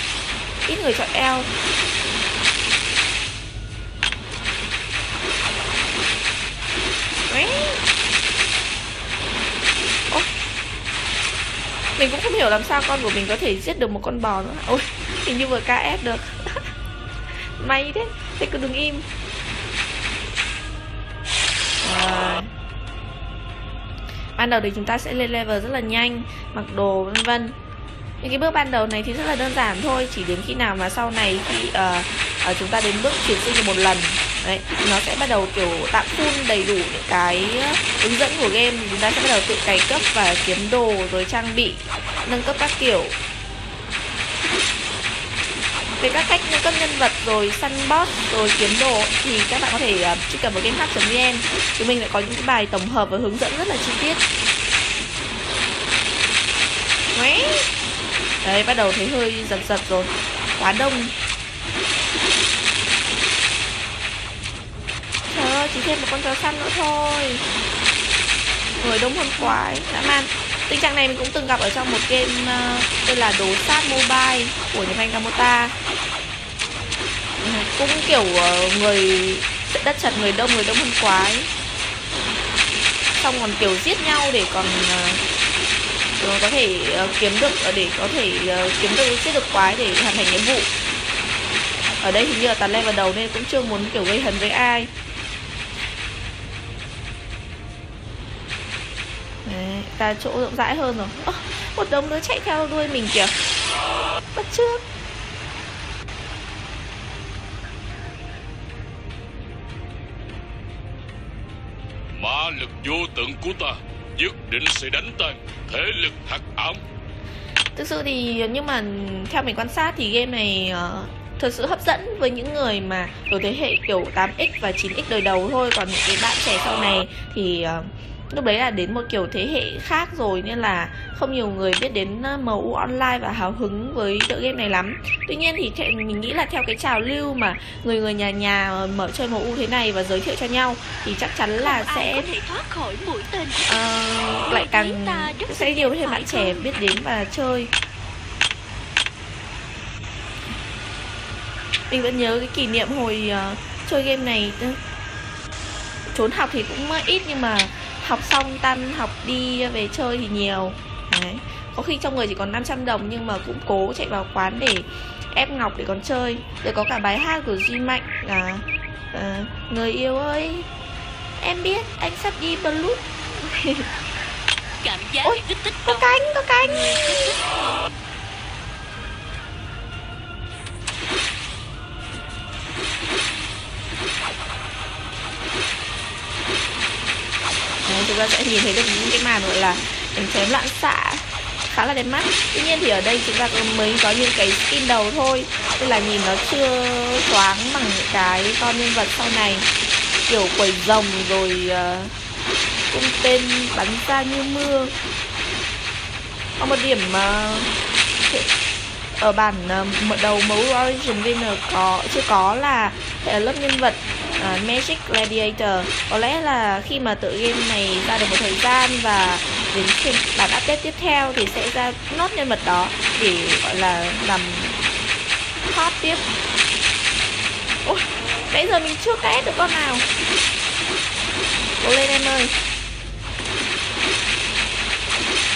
ít người chọn eo mình cũng không hiểu làm sao con của mình có thể giết được một con bò nữa. Ôi hình như vừa KS được. May thế. Thế cứ đừng im. À. ban đầu thì chúng ta sẽ lên level rất là nhanh. Mặc đồ vân vân những cái bước ban đầu này thì rất là đơn giản thôi chỉ đến khi nào mà sau này khi uh, uh, chúng ta đến bước chuyển sinh được một lần đấy nó sẽ bắt đầu kiểu tạm full đầy đủ những cái hướng dẫn của game. Thì chúng ta sẽ bắt đầu tự cày cấp và kiếm đồ rồi trang bị nâng cấp các kiểu. Về các cách nâng cấp nhân vật rồi săn boss rồi kiếm đồ thì các bạn có thể uh, truy cập vào gamehub.vn chúng mình lại có những cái bài tổng hợp và hướng dẫn rất là chi tiết đấy bắt đầu thấy hơi giật giật rồi. Quá đông. Trời ơi chỉ thêm một con chó săn nữa thôi. Người đông hơn quái dã man. Tình trạng này mình cũng từng gặp ở trong một game uh, tên là đồ sát mobile của nhật anh Kamota ừ, cũng kiểu uh, người đất chặt người đông người đông hơn quái. Xong còn kiểu giết nhau để còn uh, Ờ, có thể uh, kiếm được ờ, để có thể uh, kiếm được giết được quái để hoàn thành nhiệm vụ. Ở đây hình như là tạt lên vào đầu nên cũng chưa muốn kiểu gây hấn với ai. Đấy, ta chỗ rộng rãi hơn rồi. Oh, một đống đứa chạy theo đuôi mình kìa. Bắt trước Ma lực vô tận của ta. Nhất định sẽ đánh tan Thế lực hắc ám. Thực sự thì nhưng mà theo mình quan sát thì game này uh, thật sự hấp dẫn với những người mà ở thế hệ kiểu 8x và 9x đời đầu thôi. Còn những cái bạn trẻ sau này thì uh, lúc đấy là đến một kiểu thế hệ khác rồi nên là không nhiều người biết đến ờ, MU online và hào hứng với tựa game này lắm. Tuy nhiên thì mình nghĩ là theo cái trào lưu mà người người nhà nhà mở chơi MU thế này và giới thiệu cho nhau thì chắc chắn là sẽ uh, lại càng sẽ nhiều thêm bạn trẻ biết đến và chơi. Mình vẫn nhớ cái kỷ niệm hồi uh, chơi game này trốn học thì cũng ít nhưng mà học xong tan học đi về chơi thì nhiều. Đấy. có khi trong người chỉ còn 500 đồng nhưng mà cũng cố chạy vào quán để ép ngọc để còn chơi. Rồi có cả bài hát của duy mạnh là uh, người yêu ơi em biết anh sắp đi blues cảm giác Ôi, có cánh có cánh chúng ta sẽ nhìn thấy được những cái màn gọi là đánh chém loạn xạ khá là đẹp mắt. Tuy nhiên thì ở đây chúng ta mới có những cái skin đầu thôi tức là nhìn nó chưa thoáng bằng những cái con nhân vật sau này. Kiểu quẩy rồng rồi uh, cung tên bắn ra như mưa. Có một điểm uh, ở bản uh, đầu mẫu Origin Winner có chưa có là hệ lớp nhân vật uh, Magic Gladiator. Có lẽ là khi mà tựa game này ra được một thời gian và đến trên bản update tiếp theo thì sẽ ra nốt nhân vật đó để gọi là làm hot tiếp. Ôi nãy giờ mình chưa kết được con nào. Cố lên em ơi